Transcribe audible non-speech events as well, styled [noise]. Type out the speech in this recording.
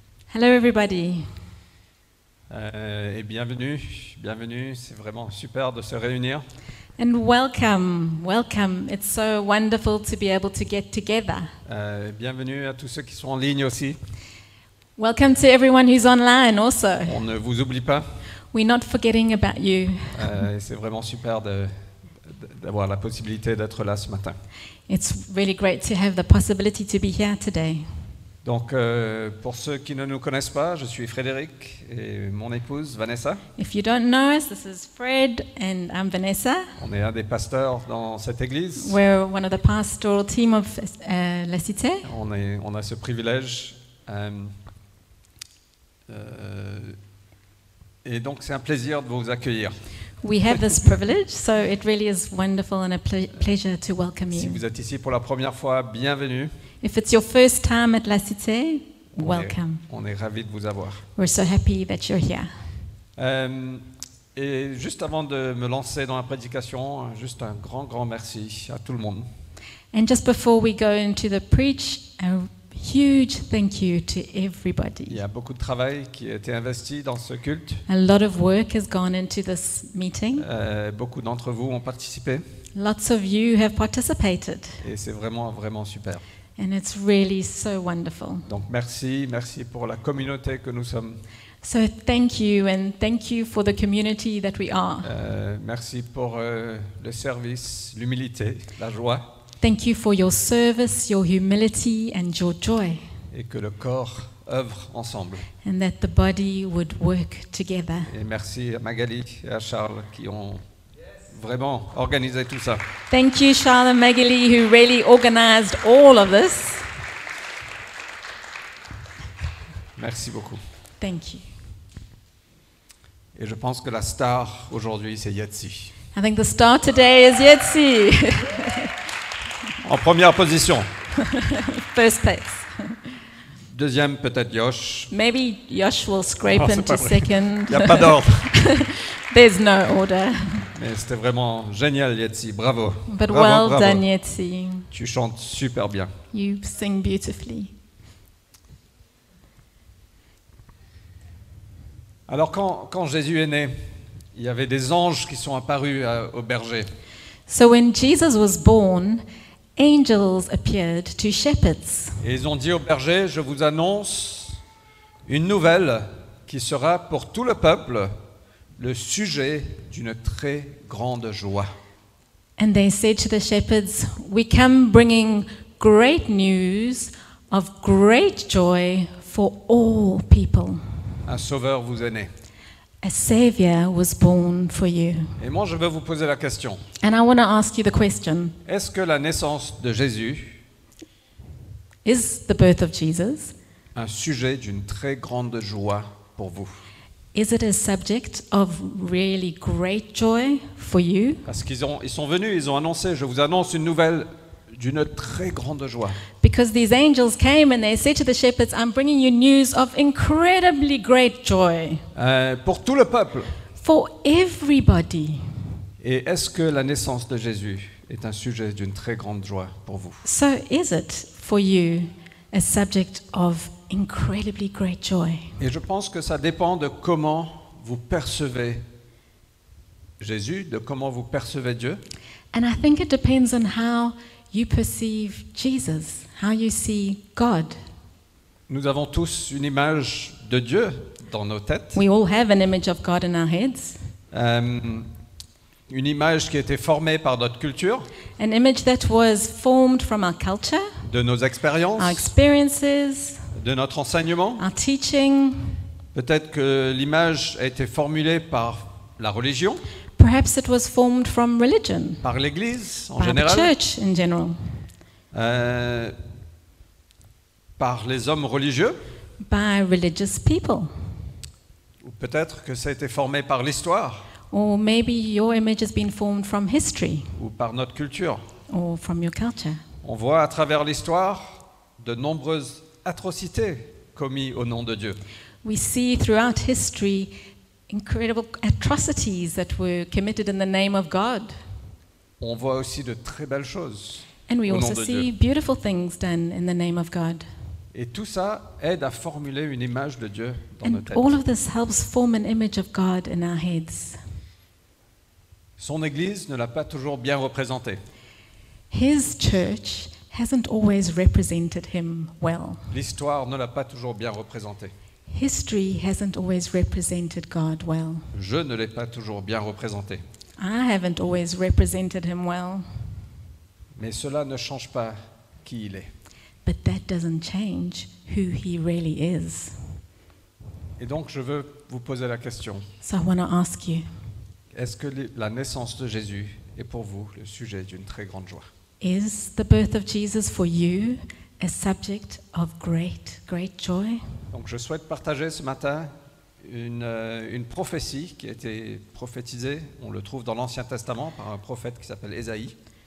Hello, everybody. euh, et bienvenue. Bienvenue, c'est vraiment super de se réunir. And welcome, welcome. It's so wonderful to be able to get together. Euh, bienvenue à tous ceux qui sont en ligne aussi. Welcome to everyone who's online also. On ne vous oublie pas. We're not forgetting about you. Euh, et c'est vraiment super de- de- d'avoir la possibilité d'être là ce matin. It's really great to have the possibility to be here today. Donc, euh, pour ceux qui ne nous connaissent pas, je suis Frédéric et mon épouse Vanessa. If you don't know us, this is Fred and I'm Vanessa. On est un des pasteurs dans cette église. We're one of the pastoral team of uh, La Cité. On, est- on a ce privilège. euh, euh, et donc, c'est un plaisir de vous accueillir. We have this privilege, so it really is wonderful and a ple- pleasure to welcome Si you. vous êtes ici pour la première fois, bienvenue. If it's your first time at La Cité, On est- welcome. On est ravis de vous avoir. We're so happy that you're here. Euh, et juste avant de me lancer dans la prédication, juste un grand, grand merci à tout le monde. And just before we go into the preach, a huge thank you to everybody. Il y a beaucoup de travail qui a été investi dans ce culte. A lot of work has gone into this meeting. Euh, beaucoup d'entre vous ont participé Lots of you have participated, et c'est vraiment, vraiment super. and it's really so wonderful. Donc merci, merci pour la communauté que nous sommes. So thank you, and thank you for the community that we are. Euh, merci pour euh, le service, l'humilité, la joie Thank you for your service, your humility, and your joy, et que le corps œuvre ensemble. and that the body would work together. Et merci à Magali et à Charles qui ont vraiment organisé tout ça. Thank you, Charlotte Magali, who really organized all of this. Merci beaucoup. Thank you. Et je pense que la star aujourd'hui, c'est Yatsi. I think the star today is [laughs] Yetzi, En première position. first place. Deuxième, peut-être Yosh. Maybe Yosh will scrape Oh, c'est into pas vrai. second. [laughs] Il n'y a pas d'ordre. [laughs] There's no order. Mais c'était vraiment génial, Yatsi. Bravo. But Bravo, well bravo. done, Yetzi. Tu chantes super bien. You sing beautifully. Alors, quand, quand Jésus est né, il y avait des anges qui sont apparus euh, à- aux bergers. So when Jesus was born, angels appeared to shepherds. Et ils ont dit aux bergers, je vous annonce une nouvelle qui sera pour tout le peuple le sujet d'une très grande joie. And they said to the shepherds, We come bringing great news of great joy for all people. Un sauveur vous est né. A savior was born for you. Et moi, je veux vous poser la question. And I want to ask you the question Est-ce que la naissance de Jésus, Is the birth of Jesus un sujet d'une très grande joie pour vous Is it a subject of really great joy for you? Parce qu'ils ont- ils sont venus, ils ont annoncé, je vous annonce une nouvelle d'une très grande joie. Because these angels came and they said to the shepherds, I'm bringing you news of incredibly great joy Euh, pour tout le peuple. for everybody. Et est-ce que la naissance de Jésus est un sujet d'une très grande joie pour vous So, is it for you a subject of incredibly great joy? Et je pense que ça dépend de comment vous percevez Jésus, de comment vous percevez Dieu. And I think it depends on how you perceive Jesus, how you see God. Nous avons tous une image de Dieu dans nos têtes, We all have an image of God in our heads, Euh, une image qui a été formée par notre culture, an image that was formed from our culture, de nos our expériences, experiences, de notre enseignement. our teaching. Peut-être que l'image a été formulée par la religion, Perhaps it was formed from religion, par l'Église en by the général, church in general, euh, par les hommes religieux, by religious people. ou peut-être que ça a été formé par l'histoire Or maybe your image has been formed from history ou par notre culture. or from your culture. On voit à travers l'histoire de nombreuses atrocités commises au nom de Dieu. We see throughout history incredible atrocities that were committed in the name of God. On voit aussi de très belles choses. And we Au nom also de see beautiful things done in the name of God. Et tout ça aide à formuler une image de Dieu dans nos And têtes. all of this helps form an image of God in our heads. Son Église ne l'a pas toujours bien représenté. His church hasn't always represented him well. L'histoire ne l'a pas toujours bien représenté. History hasn't always represented God well. Je ne l'ai pas toujours bien représenté. I haven't always represented him well, Mais cela ne change pas qui il est. but that doesn't change who he really is. Et donc je veux vous poser la question. So I want to ask you Est-ce que les- la naissance de Jésus est pour vous le sujet d'une très grande joie Is the birth of Jesus for you a subject of great, great joy? Donc je souhaite partager ce matin une, euh, une prophétie qui a été prophétisée. On le trouve dans l'Ancien Testament par un prophète qui s'appelle Ésaïe.